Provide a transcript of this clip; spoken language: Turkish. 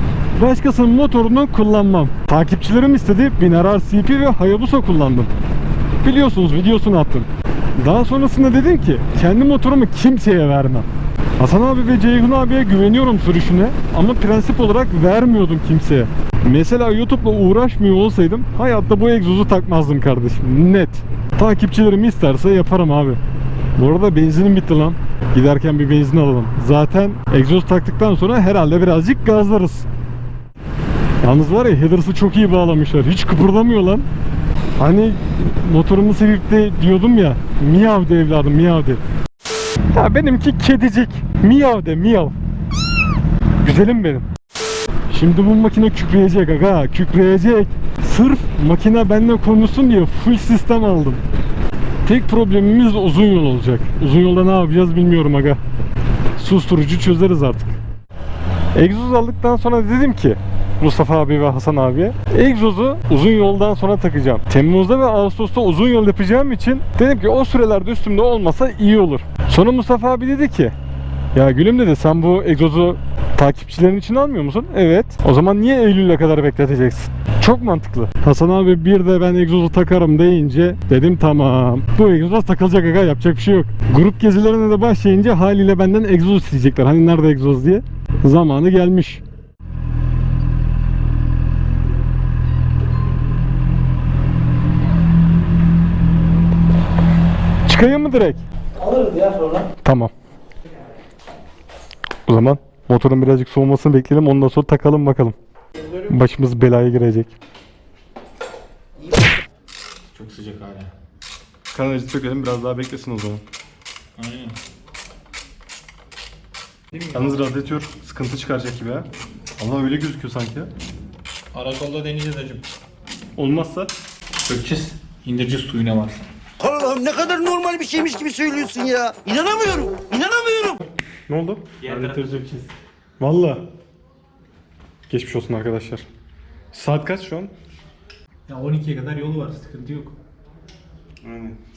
Başkasının motorunu kullanmam. Takipçilerim istedi. Binarar CP ve Hayabusa kullandım. Biliyorsunuz videosunu attım. Daha sonrasında dedim ki kendi motorumu kimseye vermem. Hasan abi ve Ceyhun abiye güveniyorum sürüşüne ama prensip olarak vermiyordum kimseye. Mesela YouTube'la uğraşmıyor olsaydım hayatta bu egzozu takmazdım kardeşim. Net. Takipçilerim isterse yaparım abi. Bu arada benzinim bitti lan. Giderken bir benzin alalım. Zaten egzoz taktıktan sonra herhalde birazcık gazlarız. Yalnız var ya headers'ı çok iyi bağlamışlar. Hiç kıpırdamıyor lan. Hani motorumu sevip de diyordum ya miyav de evladım miyav de. Ya benimki kedicik. Miyav de miyav. Güzelim benim. Şimdi bu makine kükreyecek aga kükreyecek. Sırf makine benimle konuşsun diye full sistem aldım. Tek problemimiz uzun yol olacak. Uzun yolda ne yapacağız bilmiyorum aga. Susturucu çözeriz artık. Egzoz aldıktan sonra dedim ki Mustafa abi ve Hasan abiye egzozu uzun yoldan sonra takacağım. Temmuz'da ve Ağustos'ta uzun yol yapacağım için dedim ki o sürelerde üstümde olmasa iyi olur. Sonra Mustafa abi dedi ki ya gülüm dedi sen bu egzozu takipçilerin için almıyor musun? Evet. O zaman niye Eylül'e kadar bekleteceksin? Çok mantıklı. Hasan abi bir de ben egzozu takarım deyince dedim tamam. Bu egzoz takılacak aga yapacak bir şey yok. Grup gezilerine de başlayınca haliyle benden egzoz isteyecekler. Hani nerede egzoz diye. Zamanı gelmiş. Çıkayım mı direkt? Alırız ya sonra. Tamam. O zaman motorun birazcık soğumasını bekleyelim. Ondan sonra takalım bakalım. Başımız belaya girecek. Çok sıcak hala. Kanalcı sökelim biraz daha beklesin o zaman. Aynen. Yalnız radyatör sıkıntı çıkaracak gibi ha. Allah öyle gözüküyor sanki. Arakolda deneyeceğiz hacım. Olmazsa Sökeceğiz. İndireceğiz suyuna var. Allah'ım ne kadar normal bir şeymiş gibi söylüyorsun ya. İnanamıyorum. İnanamıyorum. ne oldu? Radyatörü sökeceğiz. Valla. Geçmiş olsun arkadaşlar. Saat kaç şu an? Ya 12'ye kadar yolu var. Sıkıntı yok. Aynen.